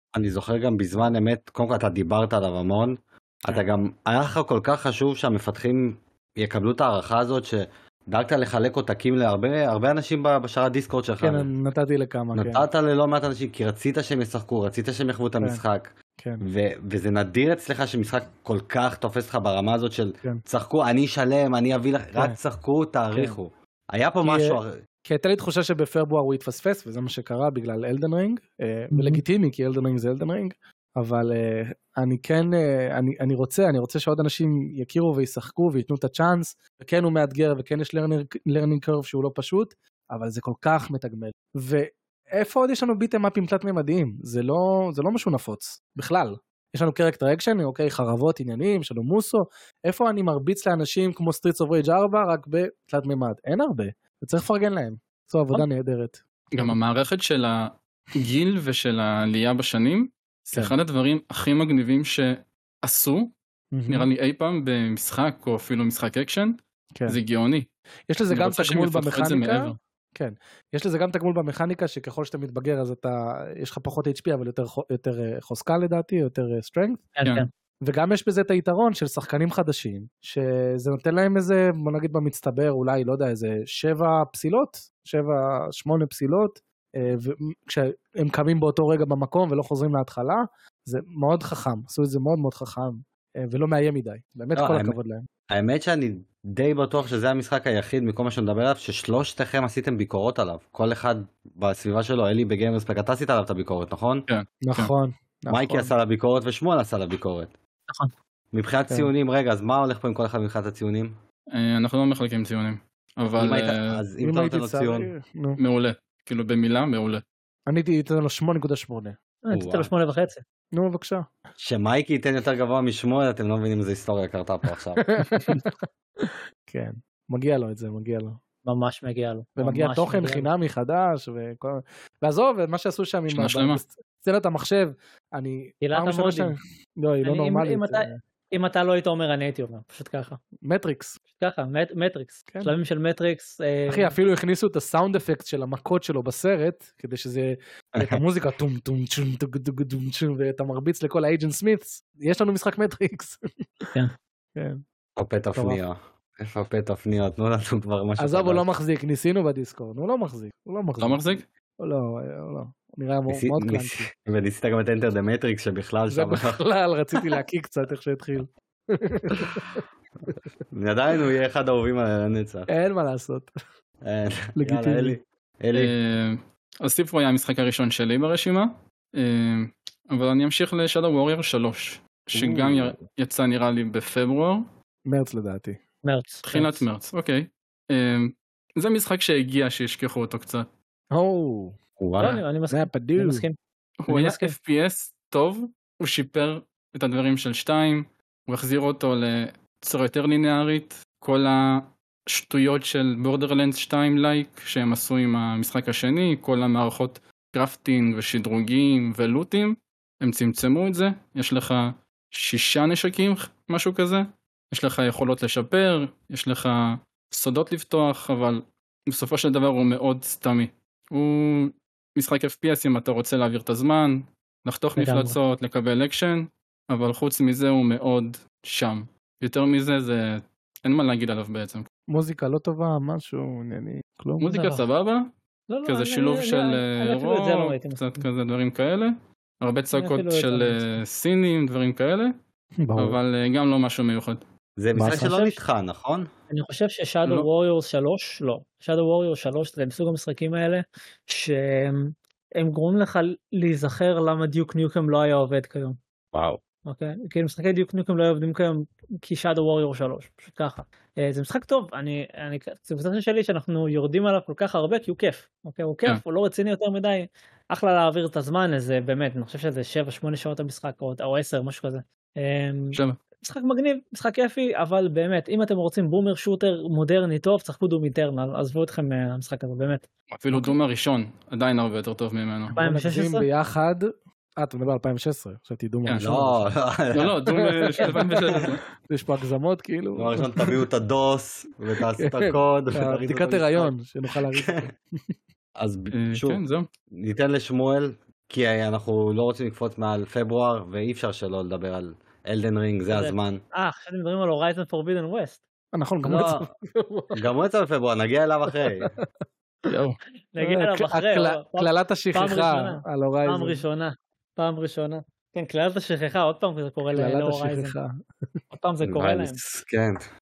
אני זוכר גם בזמן אמת, קודם כל אתה דיברת עליו המון, אתה גם, היה לך כל כך חשוב שהמפתחים יקבלו את ההערכה הזאת, שדאגת לחלק עותקים להרבה הרבה אנשים ב- בשאר הדיסקורד שלך. כן, נתתי לכמה, כן. נתת ללא מעט אנשים, כי רצית שהם ישחקו, רצית שהם יחוו את כן. המשחק. כן. ו- וזה נדיר אצלך שמשחק כל כך תופס לך ברמה הזאת של כן. צחקו, אני אשלם, אני אביא לך, רק כן. צחקו, תעריכו. היה פה משהו, כי הייתה לי תחושה שבפברואר הוא יתפספס, וזה מה שקרה בגלל אלדן רינג, אה, ולגיטימי, כי אלדן רינג זה אלדן רינג, אבל אה, אני כן, אה, אני, אני רוצה, אני רוצה שעוד אנשים יכירו וישחקו וייתנו את הצ'אנס, וכן הוא מאתגר, וכן יש לרנינג קרב שהוא לא פשוט, אבל זה כל כך מתגמל. ואיפה עוד יש לנו ביטם אפים תלת מימדיים? זה לא, זה לא משהו נפוץ, בכלל. יש לנו קרקטר אקשן, אוקיי, חרבות, עניינים, יש לנו מוסו, איפה אני מרביץ לאנשים כמו סטריטס אוף רייג' 4 רק בתלת מימד? אין הרבה, וצריך לפרגן להם. זו עבודה נהדרת. גם המערכת של הגיל ושל העלייה בשנים, זה כן. אחד הדברים הכי מגניבים שעשו, נראה לי אי פעם במשחק או אפילו משחק אקשן, כן. זה גאוני. יש לזה גם תגמול במכניקה. כן. יש לזה גם תגמול במכניקה שככל שאתה מתבגר אז אתה, יש לך פחות HP אבל יותר, יותר אה, חוזקה לדעתי, יותר אה, strength. כן, כן. כן. וגם יש בזה את היתרון של שחקנים חדשים, שזה נותן להם איזה, בוא נגיד במצטבר, אולי, לא יודע, איזה שבע פסילות, שבע, שמונה פסילות, אה, וכשהם קמים באותו רגע במקום ולא חוזרים להתחלה, זה מאוד חכם, עשו את זה מאוד מאוד חכם, אה, ולא מאיים מדי, באמת לא, כל האמת- הכבוד להם. האמת שאני די בטוח שזה המשחק היחיד מכל מה שנדבר עליו, ששלושתכם עשיתם ביקורות עליו. כל אחד בסביבה שלו, אלי בגיימרספק, אתה עשית עליו את הביקורת, נכון? נכון, נכון. מייקי עשה לה ביקורת ושמואל עשה לה ביקורת. נכון. מבחינת כן. ציונים, רגע, אז מה הולך פה עם כל אחד מבחינת הציונים? אה, אנחנו לא מחלקים ציונים, אבל אם היית- אה, אז אם אתה נותן לו ציון, נו. מעולה, כאילו במילה מעולה. אני הייתי אתן לו 8.8. אה, נתת וואו. לו שמונה וחצי. נו בבקשה. שמייקי ייתן יותר גבוה משמואל, אתם לא מבינים איזה היסטוריה קרתה פה עכשיו. כן, מגיע לו את זה, מגיע לו. ממש מגיע לו. ומגיע תוכן. חינמי חדש, וכל... ועזוב, מה שעשו שם עם... שנה שלמה. סצנת המחשב, אני... עילת המודים. שאני- לא, היא לא נורמלית. אם אתה- אה, אם אתה לא היית אומר אני הייתי אומר פשוט ככה. מטריקס. פשוט ככה מט- מטריקס. כן. שלבים של מטריקס. אה, אחי, אפילו הכניסו את הסאונד אפקט של המכות שלו בסרט, כדי שזה... את המוזיקה טום טום צ'ום טוג טוג טום צ'ום, ואתה מרביץ לכל האג'נט סמית'ס. יש לנו משחק מטריקס. כן. כן. איפה פט הפניות? איפה הפט הפניות? תנו לנו כבר משהו עזוב, הוא. לא מחזיק, ניסינו בדיסקורד, הוא לא מחזיק, הוא לא מחזיק. לא מחזיק? לא, לא. נראה מאוד קלנקי. וניסית גם את enter the matrix שבכלל זה שם, בכלל, רציתי להקיא קצת איך שהתחיל. עדיין הוא יהיה אחד האהובים עליי לנצח. אין מה לעשות. לגיטימי. אלי. אלי. אה, אז סיפרו היה המשחק הראשון שלי ברשימה, אה, אבל אני אמשיך לשאדו ווריור 3, שגם יצא נראה לי בפברואר, מרץ לדעתי. מרץ. תחילת מרץ, אוקיי. אה, זה משחק שהגיע שישכחו אותו קצת. לא, זה. מסכים. הוא היה. FPS טוב, הוא שיפר את הדברים של 2, הוא החזיר אותו לצורה יותר ליניארית, כל השטויות של בורדרלנדס 2 לייק שהם עשו עם המשחק השני, כל המערכות קרפטינג ושדרוגים ולוטים, הם צמצמו את זה, יש לך שישה נשקים, משהו כזה, יש לך יכולות לשפר, יש לך סודות לפתוח, אבל בסופו של דבר הוא מאוד סתמי. הוא משחק FPS אם אתה רוצה להעביר את הזמן, לחתוך לגמרי. מפלצות, לקבל אקשן, אבל חוץ מזה הוא מאוד שם. יותר מזה זה אין מה להגיד עליו בעצם. מוזיקה לא טובה, משהו, ענייני, כלום. מוזיקה לא. סבבה, לא, לא, כזה אני- שילוב אני- של אני- אה, את זה לא קצת. כזה דברים כאלה, הרבה צעקות של לא אה. סינים, דברים כאלה, ברור. אבל אה, גם לא משהו מיוחד. זה משחק. שלא נטחן, נכון? אני חושב ששאדו. ווריורס 3, לא, שאדו ווריורס 3 זה מסוג המשחקים האלה שהם הם גורמים לך להיזכר למה דיוק ניוקם לא היה עובד כיום. וואו. אוקיי? כי משחקי דיוק ניוקם לא עובדים כיום כי שאדו ווריור 3, פשוט ככה. אה, זה משחק טוב, אני, אני, זה קבוצה שלי שאנחנו יורדים עליו כל כך הרבה כי הוא כיף, אוקיי? הוא כן. כיף, הוא לא רציני יותר מדי, אחלה להעביר את הזמן איזה באמת, אני חושב שזה 7-8 שעות המשחק או, או 10 משהו כזה. אה, שבע. משחק מגניב, משחק כיפי, אבל באמת, אם אתם רוצים בומר שוטר מודרני טוב, צחקו דום איטרנל, עזבו אתכם מהמשחק הזה, באמת. אפילו דום הראשון עדיין הרבה יותר טוב ממנו. בוא נגזים 2016? ביחד. אה, אתה מדבר על 2016, חשבתי דום כן. הראשון. לא, לא לא דום אה, של 2016. יש פה הגזמות כאילו. דבר ראשון תביאו את הדוס ותעשו את כן. הקוד. ותריצו את בדיקת המשחק. הריון, שנוכל להריץ. כן. אז אה, שוב, כן. ניתן לשמואל, כי אנחנו לא רוצים לקפוץ מעל פברואר, ואי אפשר שלא לדבר על אלדן רינג, זה זה- הזמן. אה, עכשיו מדברים על הורייזן פורבידן ווסט. נכון, גם לא, הוא יצא. גם הוא יצא בפברואר, נגיע אליו אחרי. נגיע אה, אליו אחרי, פעם- קללת השכחה. על פעם הורייזן. ראשונה, פעם ראשונה. כן, קללת השכחה, עוד פעם זה קורה קללת להורייזן, השכחה. עוד פעם זה קורה להם. כן.